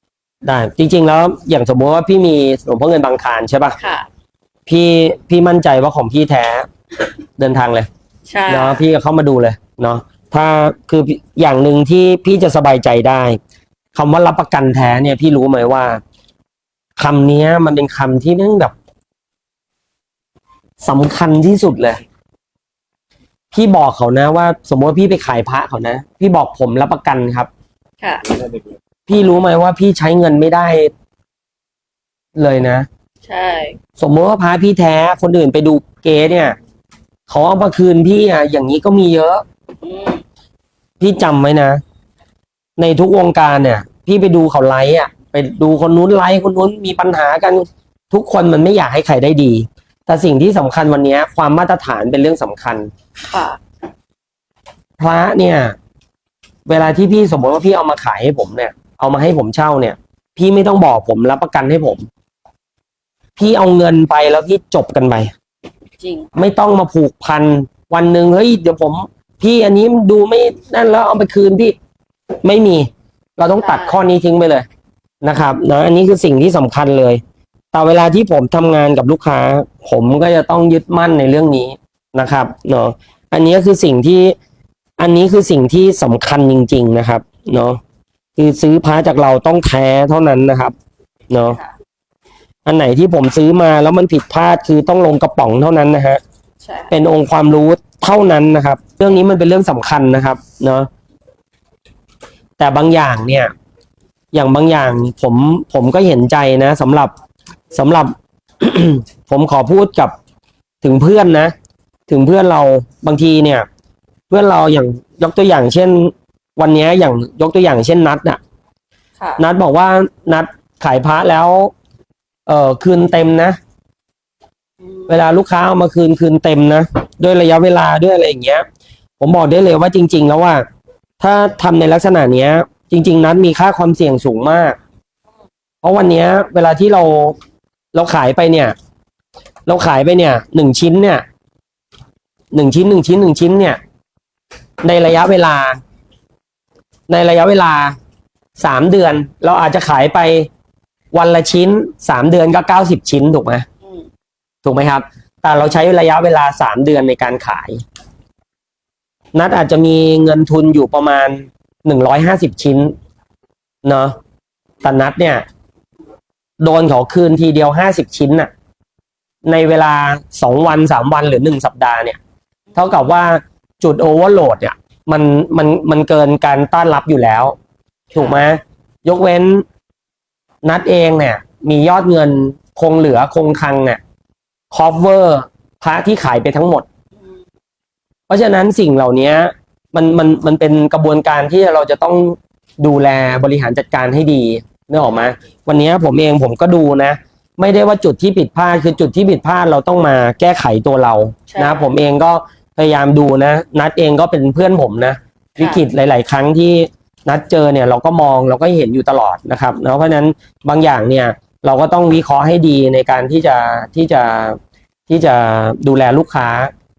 ได้จริง ๆ แล้วอย่างสมมติว่าพี่มีหลวงพ่อเงินบางคลานใช่ป่ะค่ะ พี่พี่มั่นใจว่าของพี่แท้เดินทางเลยใช่เนาะพี่ก็เข้ามาดูเลย เนาะถ้าคืออย่างหนึ่งที่พี่จะสบายใจได้คำว่ารับประกันแท้เนี่ย พี่รู้ไหมว่าคำเนี้ย มันเป็นคำที่แม่งแบบสำคัญที่สุดเลย พี่บอกเขานะว่า สมมติว่าพี่ไปขายพระเขานะ พี่บอกผมรับประกันครับ ค่ะ พี่รู้ไหมว่าพี่ใช้เงินไม่ได้ เลยนะ ใช่ สมมติว่าพระพี่แท้คนอื่นไปดูเก๊เนี่ยเขาเอามาคืนพี่อะอย่างนี้ก็มีเยอะ อืมพี่จำไว้นะ ในทุกวงการเนี่ย พี่ไปดูเขาไลฟ์อะ ไปดูคนนู้นไลฟ์คนนู้นมีปัญหากัน ทุกคนมันไม่อยากให้ใครได้ดี แต่สิ่งที่สำคัญวันเนี้ย ความมาตรฐานเป็นเรื่องสำคัญ ค่ะ พระเนี่ย เวลาที่พี่สมมติว่าพี่เอามาขายให้ผมเนี่ย เอามาให้ผมเช่าเนี่ย พี่ไม่ต้องบอกผมรับประกันให้ผม พี่เอาเงินไปแล้วพี่จบกันไปจริง ไม่ต้องมาผูกพันวันหนึ่งเฮ้ยเดี๋ยวผม พี่อันนี้ดูไม่นั่นแล้วเอาไปคืนพี่ไม่มี เราต้องตัดใช่ข้อนี้ทิ้งไปเลยนะครับนะอันนี้คือสิ่งที่สำคัญเลย แต่เวลาที่ผมทำงานกับลูกค้า ผมก็จะต้องยึดมั่นในเรื่องนี้นะครับเนาะอันนี้คือสิ่งที่ อันนี้คือสิ่งที่สำคัญจริง ๆ นะครับ เนาะ คือซื้อพระจากเราต้องแท้เท่านั้นนะครับ เนาะค่ะอันไหนที่ผมซื้อมาแล้วมันผิดพลาดคือต้องลงกระป๋องเท่านั้นนะฮะใช่เป็นองค์ความรู้เท่านั้นนะครับ เรื่องนี้มันเป็นเรื่องสำคัญนะครับ เนาะแต่บางอย่างเนี่ย อย่างบางอย่างผมผมก็เห็นใจนะสำหรับสำหรับ ผมขอพูดกับถึงเพื่อนนะ ถึงเพื่อนเราบางทีเนี่ย เพื่อนเราอย่างยกตัวอย่างเช่น วันเนี้ยอย่างยกตัวอย่างเช่นนัดน่ะค่ะ นัดบอกว่านัดขายพระแล้ว เออคืนเต็มนะอืมเวลาลูกค้าเอามาคืนคืนเต็มนะด้วยระยะเวลาด้วยอะไรอย่างเงี้ย ผมบอกได้เลยว่าจริง ๆ แล้วว่า ถ้าทำในลักษณะเนี้ย จริง ๆ นัดมีค่าความเสี่ยงสูงมาก เพราะวันเนี้ยเวลาที่เราเราขายไปเนี่ย เราขายไปเนี่ยหนึ่งชิ้นเนี่ยหนึ่งชิ้นหนึ่งชิ้นหนึ่งชิ้นเนี่ย ในระยะเวลา ในระยะเวลาสามเดือน เราอาจจะขายไปวันละชิ้นสามเดือนก็เก้าสิบชิ้นถูกไหมถูกไหมครับ แต่เราใช้ระยะเวลาสามเดือนในการขาย นัดอาจจะมีเงินทุนอยู่ประมาณหนึ่งร้อยห้าสิบชิ้น เนาะแต่นัดเนี่ย โดนเขาคืนทีเดียวห้าสิบชิ้นน่ะ ในเวลาสองวันสามวันหรือหนึ่งสัปดาห์เนี่ย เท่ากับว่าจุดโอเวอร์โหลดเนี่ย มันมันมันเกินการต้อนรับอยู่แล้ว ถูกไหมยกเว้น นัดเองเนี่ย มียอดเงินคงเหลือคงคลังเนี่ย cover พระที่ขายไปทั้งหมดอืมเพราะฉะนั้นสิ่งเหล่านี้มันมันมันเป็นกระบวนการที่เราจะต้องดูแลบริหารจัดการให้ดีนึกออกไหมวันนี้ผมเองผมก็ดูนะ ไม่ได้ว่าจุดที่ผิดพลาดคือจุดที่ผิดพลาดเราต้องมาแก้ไขตัวเราใช่นะ ผมเองก็ พยายามดูนะ นัดเองก็เป็นเพื่อนผมนะวิกฤตหลาย ๆ ครั้งที่นัดเจอเนี่ยเราก็มองเราก็เห็นอยู่ตลอดนะครับแล้วเพราะฉะนั้นบางอย่างเนี่ยเราก็ต้องวิเคราะห์ให้ดีในการที่จะที่จะที่จะดูแลลูกค้า